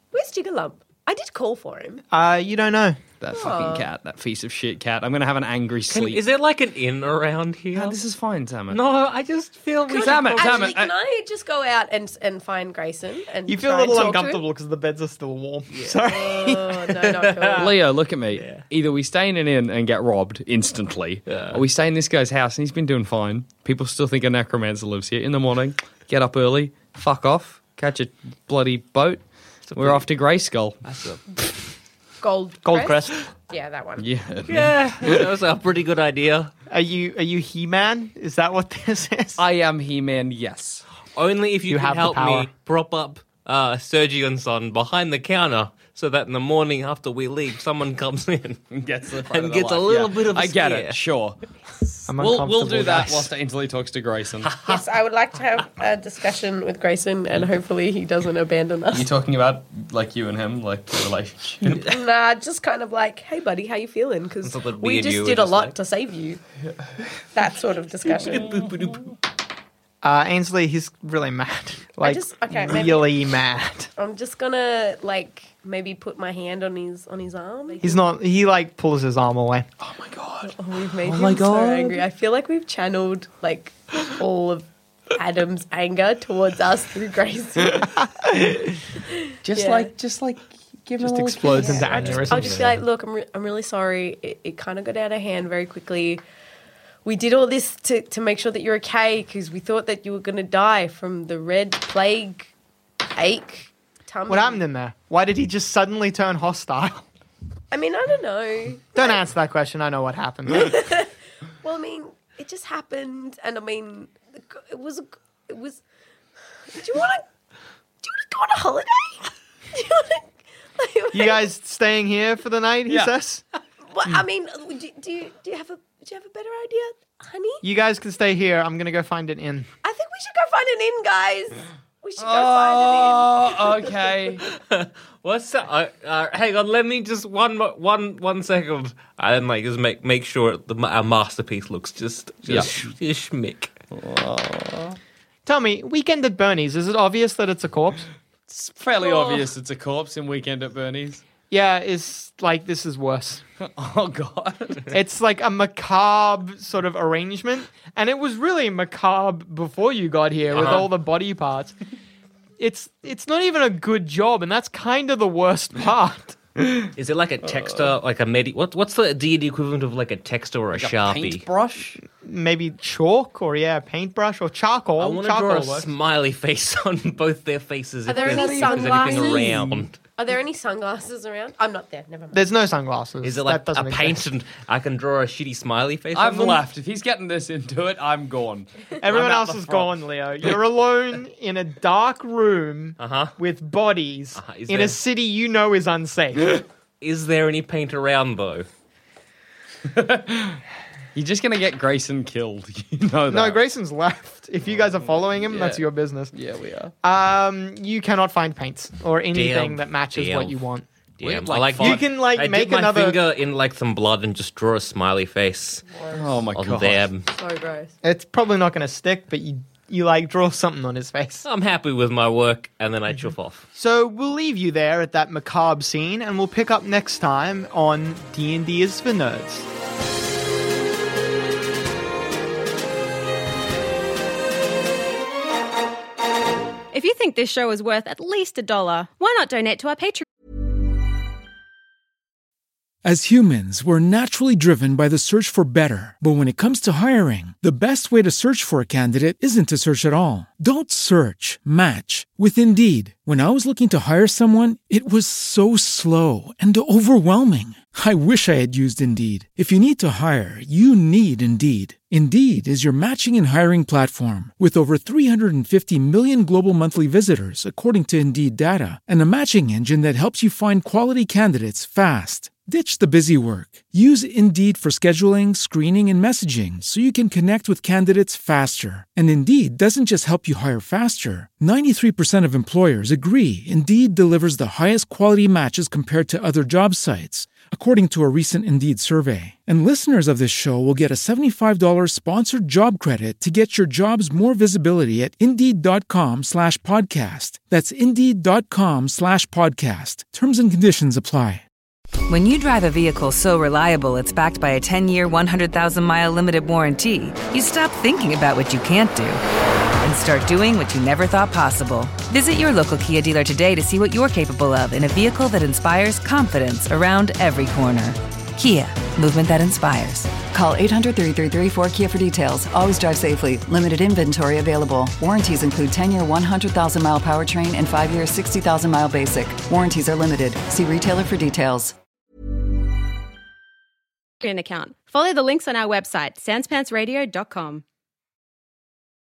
Where's Jiggalump? I did call for him. Uh, you don't know. That fucking cat, that piece of shit cat. I'm gonna have an angry Can- sleep. is there like an inn around here? No, this is fine, Sam. no, I just feel we Could- Damn it, damn Actually, it, I- can I just go out and and find Grayson and You feel try a and little talk to him? uncomfortable because the beds are still warm. Sorry. Oh, no, not cool. Leo, look at me. Either we stay in an inn and get robbed instantly, or we stay in this guy's house and he's been doing fine. People still think a necromancer lives here. In the morning, get up early, fuck off, catch a bloody boat. We're off to Greyskull. Gold Goldcrest. Yeah, that one. Yeah. Yeah, that was a pretty good idea. Are you are you He-Man? Is that what this is? I am He Man, yes. Only if you, You can have the help me power. prop up uh, Sergio and Son behind the counter so that in the morning after we leave, someone comes in. Gets And of the gets a light, little yeah. bit of a I get scare. it, sure. I'm We'll, we'll uncomfortable, do that guys. whilst Ainsley talks to Grayson. Yes, I would like to have a discussion with Grayson, and hopefully he doesn't abandon us. talking about like you and him, like the relationship? Nah, just kind of like, hey, buddy, how you feeling? Because Something we weird just you were did a just lot like- to save you. That sort of discussion. Uh, Ainsley, he's really mad. Like, just- okay, maybe- really mad. I'm just gonna like maybe put my hand on his on his arm. He's not. He like pulls his arm away. oh my god. Oh, we've made him so angry. I feel like we've channeled like all of Adam's anger towards us through Grayson. Just Yeah. like, just like, give him Just a little explodes into I'll just, I'll just aneurysms. be like, look, I'm, re- I'm really sorry. It, it kind of got out of hand very quickly. We did all this to, to make sure that you're okay because we thought that you were going to die from the red plague ache. Tummy. What happened in there? Why did he just suddenly turn hostile? I mean, I don't know. Don't answer that question. I know what happened. Well, I mean, it just happened, and I mean, it was it was. Do you want to? Do you want to go on a holiday? Do you want to? you guys mm. staying here for the night? He Yeah. says. Well, I mean, do, do you do you have a do you have a better idea, honey? You guys can stay here. I'm gonna go find an inn. I think we should go find an inn, guys. We should go find an inn. Oh, okay. What's that? Uh, uh, hang on, let me just one mo- one one second. And like just make make sure the, our masterpiece looks just just yeah. schmick. Tell me, weekend at Bernie's. Is it obvious that it's a corpse? It's fairly obvious it's a corpse in Weekend at Bernie's. Yeah, it's like this is worse. Oh god. It's like a macabre sort of arrangement, and it was really macabre before you got here with Uh-huh. all the body parts. It's it's not even a good job, and that's kind of the worst part. Is it like a Uh. texter, like a medi? What what's the D equivalent of like a texter or a sharpie? Paintbrush? Maybe chalk or yeah, paintbrush or charcoal. I want to charcoal draw a works. smiley face on both their faces. if there there's- any if there's sunglasses? anything around? Are there any sunglasses around? I'm not there. Never mind. There's no sunglasses. Is it that like a doesn't paint exist. and I can draw a shitty smiley face? on I've them? left. If he's getting this into it, I'm gone. Everyone I'm out else the is front. gone, Leo. You're alone in a dark room Uh-huh. with bodies is in there- a city you know is unsafe. Is there any paint around though? You're just gonna get Grayson killed. You know that. no, Grayson's left. If you guys are following him, that's Yeah. your business. Yeah, we are. Um, you cannot find paints or anything Damn. that matches Damn. what you want. Yeah, have, I like, like five- I You can like dip make my another. finger in like some blood and just draw a smiley face Oh my on god. them. So gross. It's probably not going to stick, but you you like draw something on his face. I'm happy with my work, and then I Mm-hmm. chuff off. So we'll leave you there at that macabre scene, and we'll pick up next time on D and D is for Nerds. If you think this show is worth at least a dollar, why not donate to our Patreon? As humans, we're naturally driven by the search for better. But when it comes to hiring, the best way to search for a candidate isn't to search at all. Don't search, match with Indeed. When I was looking to hire someone, it was so slow and overwhelming. I wish I had used Indeed. If you need to hire, you need Indeed. Indeed is your matching and hiring platform with over 350 million global monthly visitors, according to Indeed data, and a matching engine that helps you find quality candidates fast. Ditch the busy work. Use Indeed for scheduling, screening, and messaging so you can connect with candidates faster. And Indeed doesn't just help you hire faster. 93% of employers agree Indeed delivers the highest quality matches compared to other job sites, according to a recent Indeed survey. And listeners of this show will get a $75 sponsored job credit to get your jobs more visibility at Indeed.com slash podcast. That's Indeed.com slash podcast. Terms and conditions apply. When you drive a vehicle so reliable it's backed by a 10 year, 100,000 mile limited warranty, you stop thinking about what you can't do and start doing what you never thought possible. Visit your local Kia dealer today to see what you're capable of in a vehicle that inspires confidence around every corner. Kia, movement that inspires. Call 800 333 4KIA for details. Always drive safely. Limited inventory available. Warranties include 10 year 100,000 mile powertrain and 5 year 60,000 mile basic. Warranties are limited. See retailer for details. Patreon account. Follow the links on our website, sanspantsradio.com.